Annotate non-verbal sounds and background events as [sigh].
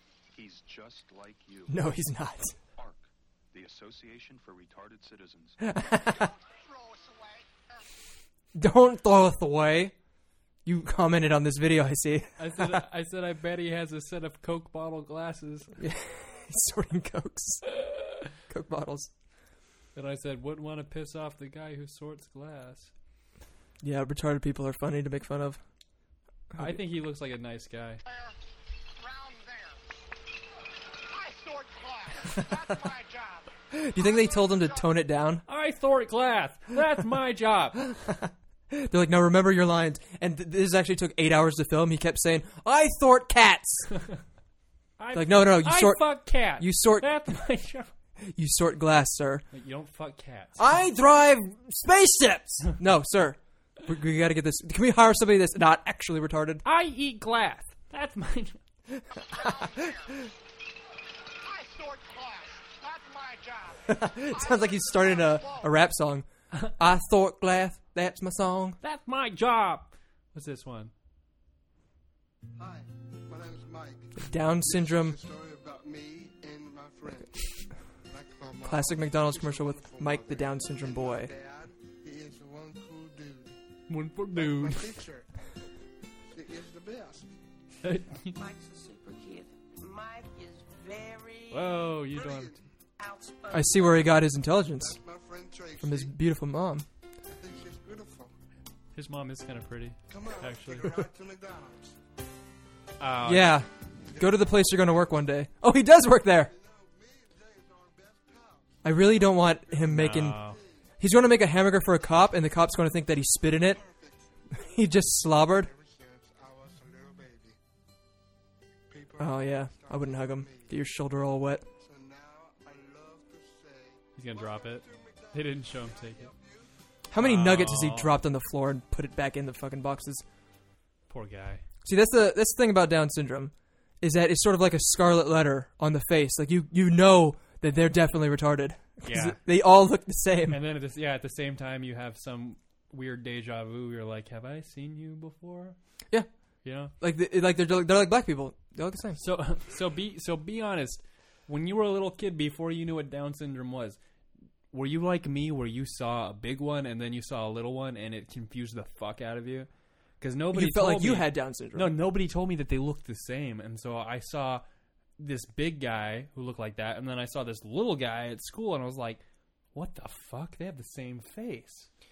He's just like you. No, he's not. [laughs] ARC, the Association for Retarded Citizens. Throw us away. Don't throw it away. You commented on this video, I see. [laughs] I [laughs] said, I said, I bet he has a set of Coke bottle glasses. sorting cokes, coke bottles. And I said, wouldn't want to piss off the guy who sorts glass. Yeah, retarded people are funny to make fun of. I think he looks like a nice guy. There. Round there. I sort glass. [laughs] That's my job. Do you think they told him to tone it down? I sort glass. That's [laughs] my job. They're like, no, remember your lines. And th- this actually took eight hours to film. He kept saying, "I sort [laughs] cats." I, Like, no, no, you I sort- fuck cat. you sort- [laughs] That's my job. you sort glass, sir. Like, you don't fuck cats. I drive spaceships. [laughs] no, sir. We, we got to get this. Can we hire somebody that's not actually retarded? [laughs] I eat glass. That's my. job. I sort glass. That's my job. [laughs] Sounds like he's starting a, a rap [laughs] song. I thought glass, that's my song. That's my job. What's this one? Hi, my name is Mike. Down syndrome. It's a story about me and my friend. Like my mom. Classic McDonald's commercial with Wonderful Mike the mother. Down syndrome And boy. my dad, He is the one cool dude. One for My dude. [laughs] teacher. She is the best. Mike's a super kid. Mike is very [laughs] Whoa, you don't. Brilliant. outspoken. I see where he got his intelligence My friend Tracy. from his beautiful mom. I think she's beautiful. His mom is kind of pretty. Come on, Actually. take her out to McDonald's. Uh, Yeah. Go to the place you're going to work one day. Oh, he does work there. You know, me and James are best pals. I really don't want him making. He's going to make a hamburger for a cop, and the cop's going to think that he spit in it. [laughs] he just slobbered. Ever since I was a little baby. People Oh, yeah. I wouldn't hug him. Get your shoulder all wet. So now I love to say, he's gonna drop it. They didn't show him take it. How many nuggets has he Oh. dropped on the floor and put it back in the fucking boxes? Poor guy. See, that's the that's the thing about Down syndrome, is that it's sort of like a scarlet letter on the face. Like you you know that they're definitely retarded. [laughs] 'Cause Yeah. they all look the same. And then at this, yeah, at the same time, you have some weird deja vu. You're like, have I seen you before? Yeah. You know. Like they, like they're they're like black people. They look the same. So [laughs] so be so be honest. When you were a little kid, before you knew what Down syndrome was, were you like me, where you saw a big one and then you saw a little one, and it confused the fuck out of you? Because nobody you felt told like you me- had Down syndrome. No, nobody told me that they looked the same, and so I saw this big guy who looked like that, and then I saw this little guy at school, and I was like, "What the fuck? They have the same face."